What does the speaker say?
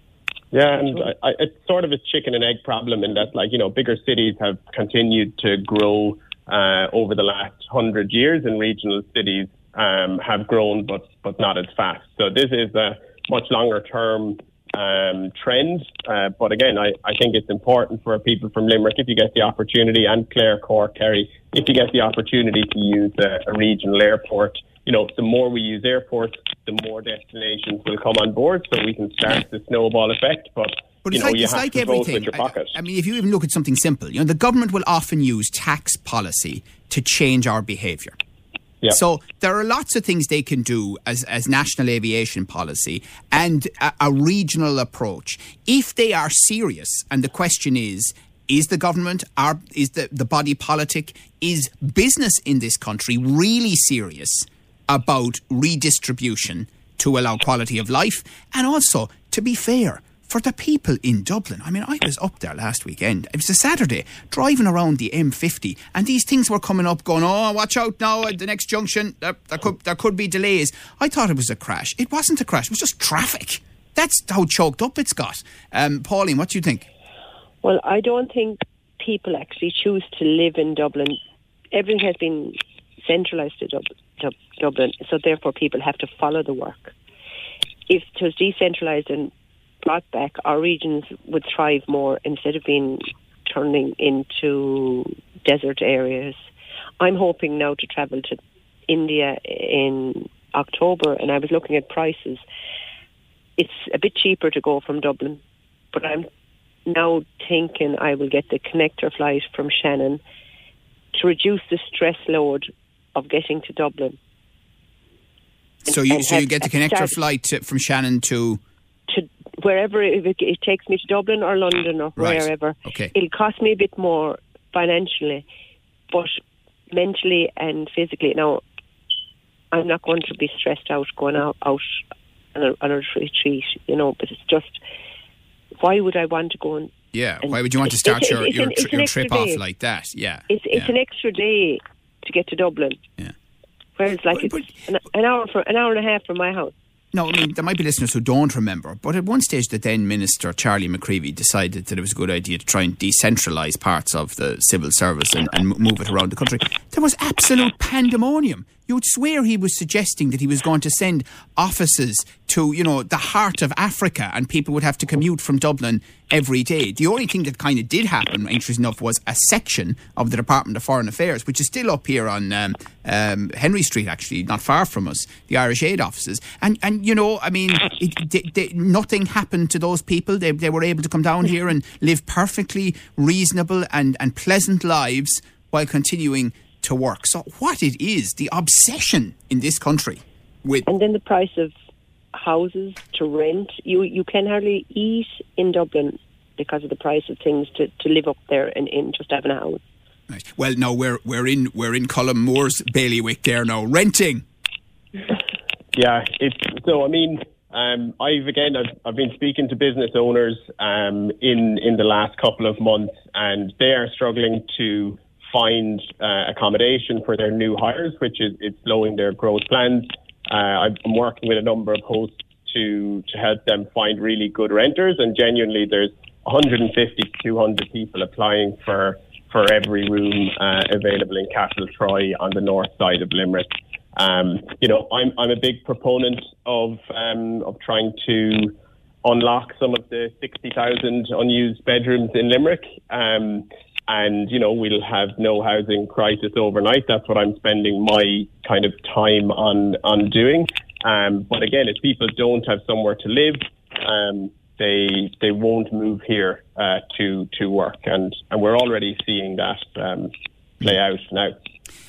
Yeah, and I, I, it's sort of a chicken and egg problem in that, like, you know, bigger cities have continued to grow uh, over the last hundred years, and regional cities um, have grown, but but not as fast. So this is a much longer term um, trend. Uh, but again, I, I think it's important for people from Limerick, if you get the opportunity, and Clare, Cork, Kerry, if you get the opportunity to use a, a regional airport. You know, the more we use airports, the more destinations will come on board, so we can start the snowball effect. But, But you it's know, like, you it's like everything. I- I, mean, if you even look at something simple, you know, the government will often use tax policy to change our behaviour. Yeah. So there are lots of things they can do as, as national aviation policy and a, a regional approach. If they are serious, and the question is, is the government, are, is the, the body politic, is business in this country really serious about redistribution to allow quality of life? And also, to be fair, for the people in Dublin. I mean, I was up there last weekend. It was a Saturday, driving around the M50, and these things were coming up, going, "Oh, watch out now at the next junction. There, there could there could be delays." I thought it was a crash. It wasn't a crash. It was just traffic. That's how choked up it's got. Um, Pauline, what do you think? Well, I don't think people actually choose to live in Dublin. Everything has been centralised to Dub- Dub- Dublin, so therefore people have to follow the work. If it was decentralised and brought back, our regions would thrive more instead of being turning into desert areas. I'm hoping now to travel to India in October, and I was looking at prices. It's a bit cheaper to go from Dublin, but I'm now thinking I will get the connector flight from Shannon to reduce the stress load of getting to Dublin. So you so you get the connector flight to, from Shannon to to wherever it, it takes me to Dublin or London or Right. wherever. Okay. It'll cost me a bit more financially, but mentally and physically. Now, I'm not going to be stressed out going out, out on, a, on a retreat, you know, but it's just, why would I want to go and yeah. And Why would you want to start it's- your it's your, an- it's tri- an your trip off like that? Yeah. It's it's yeah. an extra day to get to Dublin. Yeah. Whereas, like, But- but- it's an, an hour from an hour and a half from my house. No, I mean, there might be listeners who don't remember, but at one stage, the then Minister, Charlie McCreevy, decided that it was a good idea to try and decentralise parts of the civil service and, and move it around the country. There was absolute pandemonium. You'd swear he was suggesting that he was going to send offices to, you know, the heart of Africa and people would have to commute from Dublin every day. The only thing that kind of did happen, interesting enough, was a section of the Department of Foreign Affairs, which is still up here on um, um, Henry Street, actually, not far from us, the Irish Aid offices. And, and you know, I mean, it, nothing happened to those people. They, they were able to come down here and live perfectly reasonable and, and pleasant lives while continuing to work. So, what it is, the obsession in this country with. And then the price of houses to rent. You you can hardly eat in Dublin because of the price of things to, to live up there and in just having a house. Right. Well, no, we're we're in we're in Colm Moore's bailiwick there now, renting. Yeah, it's so. I mean, um, I've again, I've, I've been speaking to business owners um, in in the last couple of months, and they are struggling to find uh, accommodation for their new hires, which is it's slowing their growth plans. Uh, I'm working with a number of hosts to to help them find really good renters, and genuinely, there's 150 to 200 people applying for for every room uh, available in Castle Troy on the north side of Limerick. Um, you know, I'm I'm a big proponent of um, of trying to unlock some of the 60,000 unused bedrooms in Limerick. Um, and you know we'll have no housing crisis overnight. That's what I'm spending my kind of time on on doing. Um, but again, if people don't have somewhere to live, um, they they won't move here uh, to to work, and and we're already seeing that um, play out now.